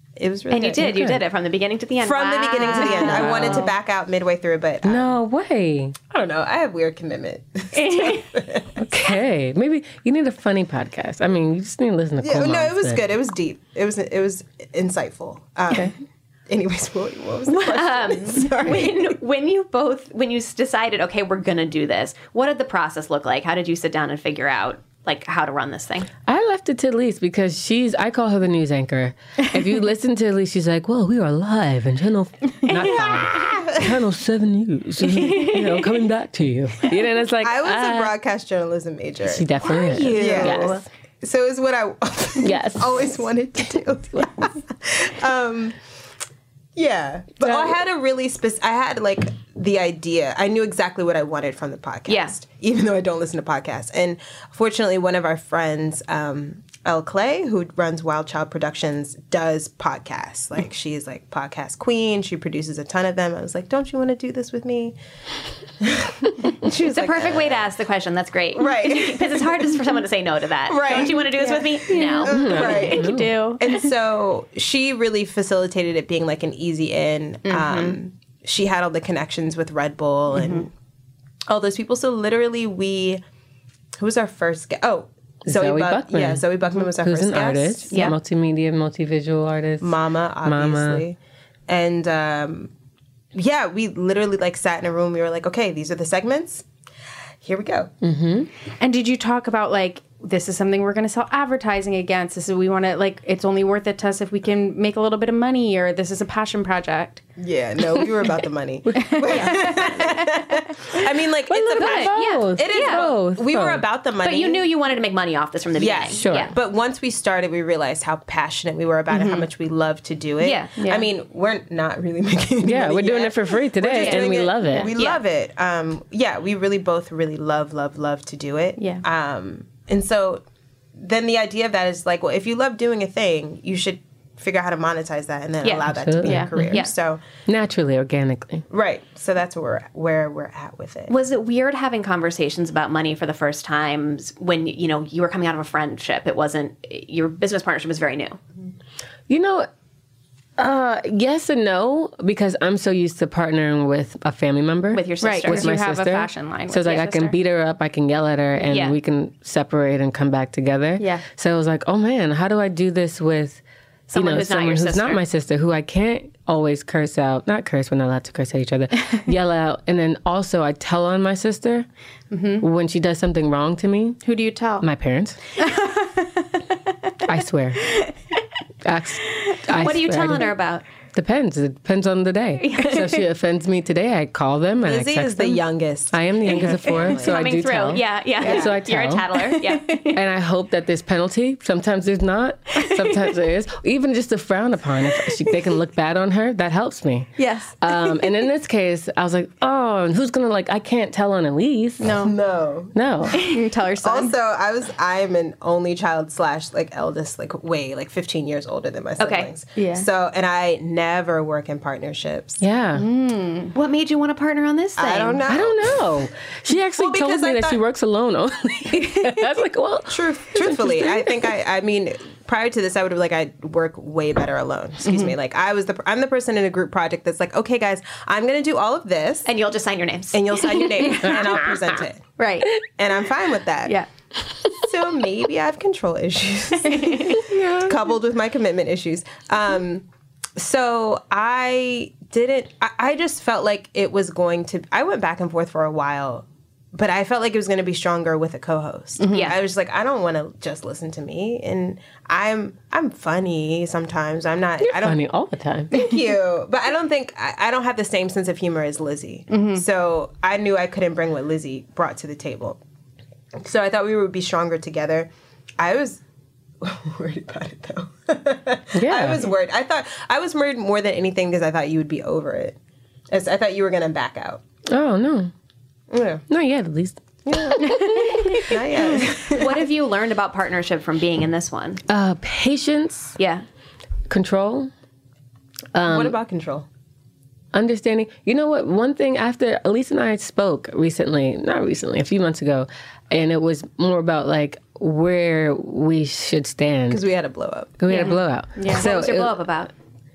it was really And you good. did. You did it from the beginning to the end. from the Wow. beginning to the end. I wanted to back out midway through, but uh, No way. I don't know. I have weird commitment. Okay. Maybe you need a funny podcast. I mean, you just need to listen to Yeah, cool no, Moms it was then. good. It was deep. It was it was insightful. Um, Anyways, what, what was the question? Sorry. Um, when, when you both, when you s- decided, okay, we're going to do this, what did the process look like? How did you sit down and figure out? Like how to run this thing. I left it to Elise because she's, I call her the news anchor. If you listen to Elise, she's like, well, we are live in channel, not five, channel seven news, you know, coming back to you. You know, and it's like, I was uh, a broadcast journalism major. she definitely is. Yeah. Yes. So it was what I Yes. always wanted to do. um, yeah, but I had a really specific. I had like the idea. I knew exactly what I wanted from the podcast, Yeah. even though I don't listen to podcasts. And fortunately, one of our friends, um, Elle Clay, who runs Wild Child Productions, does podcasts. Like she's like podcast queen. She produces a ton of them. I was like, don't you want to do this with me? she was It's a perfect way to ask the question. That's great, uh, Right. Because it's hard just for someone to say no to that. Right. Don't you want to do this with me? No. right. You do. and so she really facilitated it being like an easy in. Mm-hmm. Um, she had all the connections with Red Bull and all those people. So literally, we who was our first guest? Oh, Zoe, Zoe Buck- Buckman. Yeah, Zoe Buckman was our Who's first an guest. artist, Yeah. multimedia, multivisual artist. Mama, Mama. obviously, and um, yeah, we literally like sat in a room. We were like, okay, these are the segments. Here we go. Mm-hmm. And did you talk about like this is something we're going to sell advertising against? This is we want to like it's only worth it to us if we can make a little bit of money or this is a passion project. Yeah, no, we were about the money. I mean, like it's a passion. Both. It is both. both. We were both. about the money. But you knew you wanted to make money off this from the Yeah, beginning. sure. Yeah. But once we started, we realized how passionate we were about it, how much we love to do it. Mm-hmm. Yeah, yeah. I mean, we're not really making. any Yeah, money we're doing yet. it for free We're today, just and doing we love it. We Yeah. love it. Um, yeah, we really both really love, love, love to do it. Yeah. Um, and so then the idea of that is like, well, if you love doing a thing, you should figure out how to monetize that and then Yeah. allow that to be your career. Yeah. So Naturally, organically. right, so that's where we're at, where we're at with it. Was it weird having conversations about money for the first times when you know you were coming out of a friendship? It wasn't your business partnership was very new. You know, uh, yes and no, because I'm so used to partnering with a family member. With your Right, sister. With 'cause my you have a sister. fashion line So with it's like your I can sister. beat her up, I can yell at her, and Yeah. we can separate and come back together. Yeah. So it was like, oh man, how do I do this with Someone you know, who's not someone your who's sister. not my sister, who I can't always curse out, not curse, we're not allowed to curse at each other, yell out. And then also, I tell on my sister when she does something wrong to me. Who do you tell? My parents. I swear. I, I What are you telling swear, I didn't- her about? Depends. It depends on the day. so if she offends me today, I call them and I Lizzie text is the them. youngest. I am the youngest of four, so I Coming do through, tell. yeah, yeah. So I You're a tell. tattler, yeah. And I hope that there's penalty. Sometimes there's not. Sometimes there is. Even just a frown upon. If she, they can look bad on her, that helps me. Yes. Um, and in this case, I was like, oh, and who's gonna like? I can't tell on Elise. No. no. No. you tell her son. Also, I was I'm an only child slash like eldest, like way like 15 years older than my Okay. siblings. Yeah. So, and I never work in partnerships. Yeah. What made you want to partner on this thing? I don't know. I don't know. She actually Well, told because me I that she thought- works alone only. I was like, well, Truth, truthfully, I think I. I mean, prior to this, I would have like I work way better alone. Excuse Mm-hmm. me. Like I was the I'm the person in a group project that's like, okay, guys, I'm gonna do all of this, And you'll just sign your names. and you'll sign your name, and I'll present it, Right. and I'm fine with that. Yeah. So maybe I have control issues, coupled with my commitment issues. Um, so I didn't. I, I just felt like it was going to. I went back and forth for a while, but I felt like it was going to be stronger with a co-host. Yeah. I was just like, I don't want to just listen to me, and I'm I'm funny sometimes. I'm not. I don't funny all the time. you, but I don't think I, I don't have the same sense of humor as Lizzie. So I knew I couldn't bring what Lizzie brought to the table. So I thought we would be stronger together. I was worried about it though. Yeah. I was worried. I thought I was worried more than anything because I thought you would be over it. As I thought you were gonna back out. Oh, no. Yeah. Not yet, at least. Not yet. what have you learned about partnership from being in this one? Uh, patience, yeah. control, what about control? understanding. You know what? One thing after Elise and I spoke recently, not recently, a few months ago, and it was more about like where we should stand. Because we had a blow up. we had a blowout. Yeah. So what was your it- blow up about?